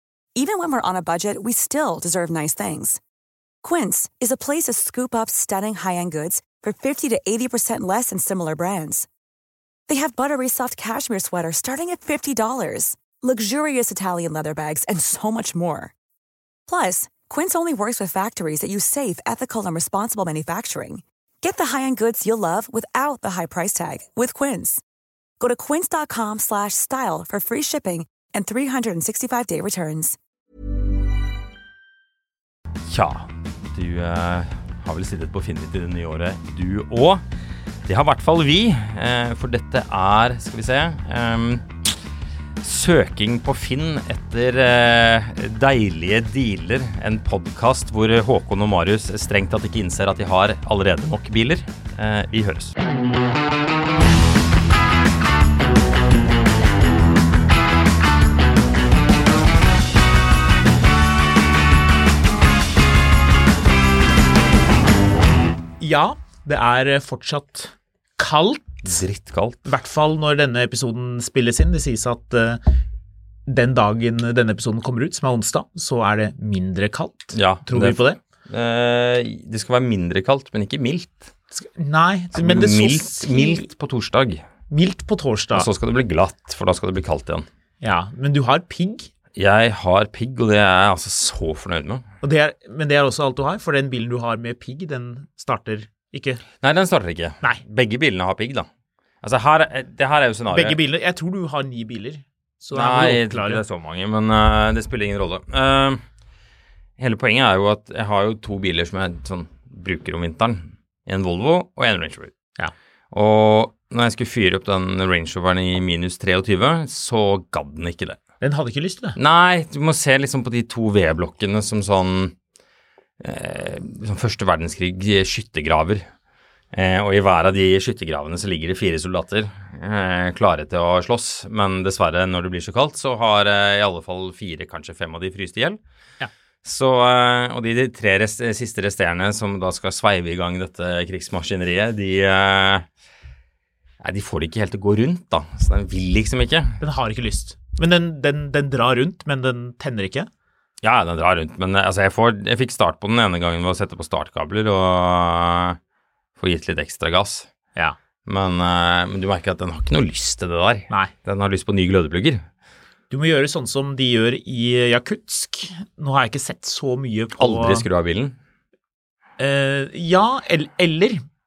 Even when we're on a budget, we still deserve nice things. Quince is a place to scoop up stunning high end goods for 50 to 80% less than similar brands. They have buttery soft cashmere sweaters starting at $50, luxurious Italian leather bags, and so much more. Plus, Quince only works with factories that use safe, ethical, and responsible manufacturing. Get the high-end goods you'll love without the high price tag with Quince. Go to quince.com/style slash style for free shipping and 365-day returns. Tja, du eh, har vel sittet på Finit i det nye året, du òg. Det har i hvert fall vi, eh, for dette er, skal vi se ehm, Søking på Finn etter eh, deilige dealer. En podkast hvor Håkon og Marius strengt tatt ikke innser at de har allerede nok biler. Eh, vi høres. Ja, det er eh, fortsatt kaldt. Drittkaldt. I hvert fall når denne episoden spilles inn. Det sies at eh, den dagen denne episoden kommer ut, som er onsdag, så er det mindre kaldt. Ja, Tror vi på det? Eh, det skal være mindre kaldt, men ikke mildt. Skal- Nei, men det så Altså, mildt, si- mildt Altså, på torsdag. mildt på Og torsdag. så skal det bli glatt, for da skal det bli kaldt igjen. Ja, men du har pigg, Jeg har pigg, og det er jeg altså så fornøyd med. og det er, men det er også alt du har, for den bilen du har med pigg, den starter ikke. Nei, den starter ikke. Nei. Begge bilene har pigg, da. Altså, her, det her er jo scenarioet. Begge biler. Jeg tror du har ni biler. Så da må Nei, jeg du oppklare. tror ikke det er så mange, men øh, det spiller ingen rolle. Eh, hele poenget er jo at jeg har jo to biler som jeg sånn, bruker om vinteren. En Volvo og en Range Rover. Ja. Og når jeg skulle fyre opp den Range Roveren i minus 23, så gadd den ikke det. Den hadde ikke lyst til det. Nei, du må se liksom på de to V-blokkene som sånn eh, Som første verdenskrig eh, skyttergraver. Eh, og i hver av de skyttergravene så ligger det fire soldater eh, klare til å slåss. Men dessverre, når det blir så kaldt, så har eh, i alle fall fire, kanskje fem av de fryst i hjel. Ja. Så, eh, og de, de tre rest, siste resterende som da skal sveive i gang dette krigsmaskineriet, de eh, Nei, de får det ikke helt til å gå rundt, da. Så den vil liksom ikke. Den har ikke lyst. Men den, den, den drar rundt, men den tenner ikke. Ja, den drar rundt, men eh, altså, jeg, får, jeg fikk start på den ene gangen ved å sette på startkabler og eh, få gitt litt ekstra gass. Ja. Men, eh, men du merker at den har ikke noe lyst til det der. Nei. Den har lyst på nye glødeplugger. Du må gjøre sånn som de gjør i Jakutsk. Nå har jeg ikke sett så mye på Aldri skru av bilen. Eh, ja, el eller